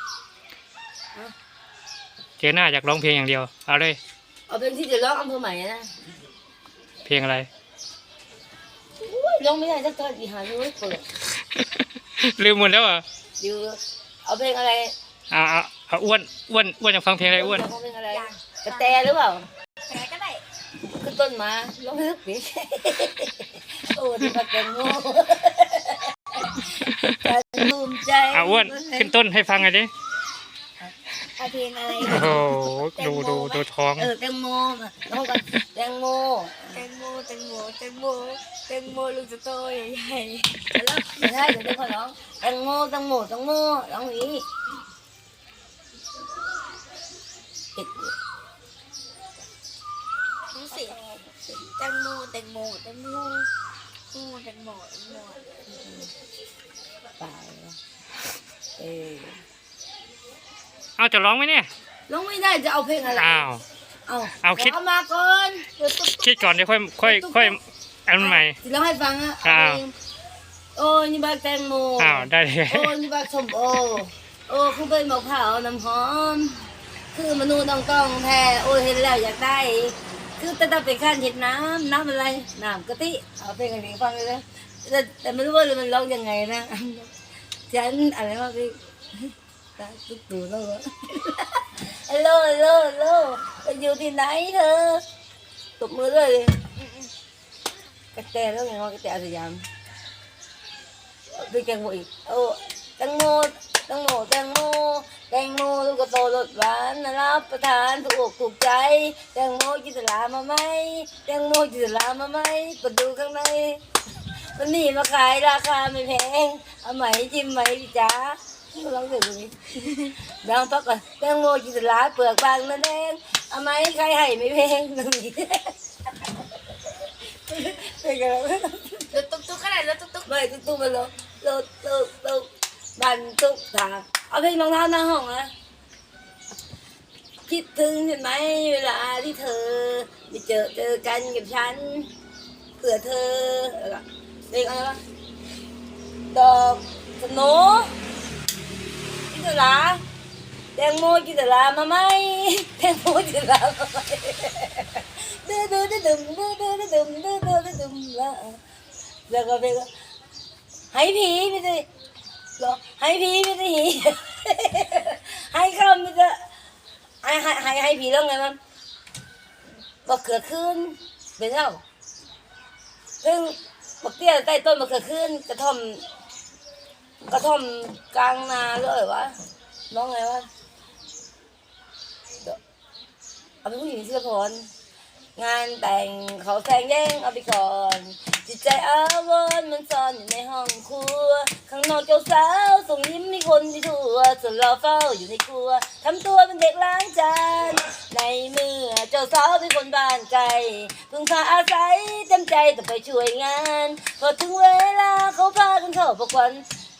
เจอหน้าอยากร้องเพลงอย่างเดียว เอาเลย เอาเพลงที่จะร้องอำเภอใหม่นะเพลงอะไร อุ๊ยร้องไม่ได้สักท่อนอีหาไม่เปิดลืมหมดแล้วเหรอเดี๋ยวเอาเพลงอะไรเอาเอาเอาอ้วนอ้วนอ้วนอยากฟังเพลงอะไรอ้วน เอาเพลงอะไรกระแตหรือเปล่าแผลก็ได้ขึ้นต้นมาร้องไม่สักเพลงโอ้ที่มาแตงโมการ ภูมิใจเอาอ้วนขึ้นต้นให้ฟังหน่อยดิเอาเพลงอะไรโอ้โหดูดูดูท้อง เออแตงโมน้องกันแตงโมแตงโมแตงโมแตงโมแตงโมลูกจะโตใหญ่แล้วไม่ได้เดี๋ยวเดี๋ยวพอร้องแตงโมแตงโมแตงโมร้องอย่างนี้ปิดๆนี่สิแตงโมแตงโมแตงโมแตงโมแตงโมแตงโม ตายแล้วเออ เอาจะร้องไหมเนี่ย ร้องไม่ได้จะเอาเพลงอะไร อ้าว เอาเอาคิด เอามาก่อนเดี๋ยวตุ๊กคิดก่อนเดี๋ยวค่อยค่อยค่อยอันใหม่จะร้องให้ฟังอะอ้าว เพลงโอ้ยนี่บักแตงโม อ้าวได้เลยโอ้ยนี่บักส้มโอ โอ้คือเป็นมะพร้าวน้ำหอม คือมนุษย์ต้องต้องแท้โอ้ยเห็นแล้วอยากได้ คือแต่ต้องเป็นขั้นเห็ดน้ำน้ำอะไร น้ำกะทิเอาเพลงอะไรฟังเลยนะแต่แต่ไม่รู้ว่ามันร้องยังไงนะฉันอะไรวะพี่ ตาตุ๊กตู่แล้วเหรอฮัลโหลฮัลโหลฮัลโหลไปอยู่ที่ไหนเธอตบมือด้วยเลยกระแตแล้วไงว่ากระแตอาสยามพี่แกงโมอีกโอ้แตงโมแตงโมแตงโมแตงโมลูกกระโตรสหวานนะรับประทานถูกอกถูกใจแตงโมจิตลามาไหมแตงโมจิตลามาไหมไปดูข้างในมันนี่มาขายราคาไม่แพง เอาไหมจิ้มไหมพี่จ๋า ลองดูดิดองพักก่อนแตงโมจิตลาเปลือกบางนั่นแดงเอาไหมใครให้ไม่เพลงตรงนี้เป็นไงรถตุ๊กตุ๊กก็ได้รถตุ๊กตุ๊กไม่ตุ๊กตุ๊กมาลงตุ๊กตุ๊กตุ๊กบันตุ๊กทางเอาเพลงรองเท้าหน้าห้องนะคิดถึงเห็นไหมเวลาที่เธอไปเจอเจอกันกับฉันเผื่อเธอแล้วก็เพลงอะไรวะดอกสโน จิตลาแตงโมจิตรลามาไหมแตงโมจิตรลามาไหมดื้อดื้อดื้อดึมดื้อดื้อดื้อดึมดื้อดื้อดื้อดึมแล้วแล้วก็เพลงให้ผีไม่ได้หรอให้ผีไม่ได้หีให้คำไม่ได้ให้ให้ให้ให้ผีแล้วไงมันบอกเกิดขึ้นเป็นเท่าซึ่งบอกเตี้ยใต้ต้นมะเขือขึ้นกระท่อม กระท่อมกลางนาเลยวะน้องไงวะเอาเป็นผู้หญิงเสื้อผลงานแต่งเขาแซงแย่งเอาไปก่อน จิตใจอาวรมันซ่อนอยู่ในห้องครัว ข้างนอกเจ้าสาวส่งยิ้มให้คนที่ทั่วส่วนเราเฝ้าอยู่ในครัวทำตัวเป็นเด็กล้างจานในเมื่อเจ้าสาวเป็นคนบ้านไกลพึ่งพาอาศัยเต็มใจต้องไปช่วยงาน พอถึงเวลาเขาพากันเข้าประควัน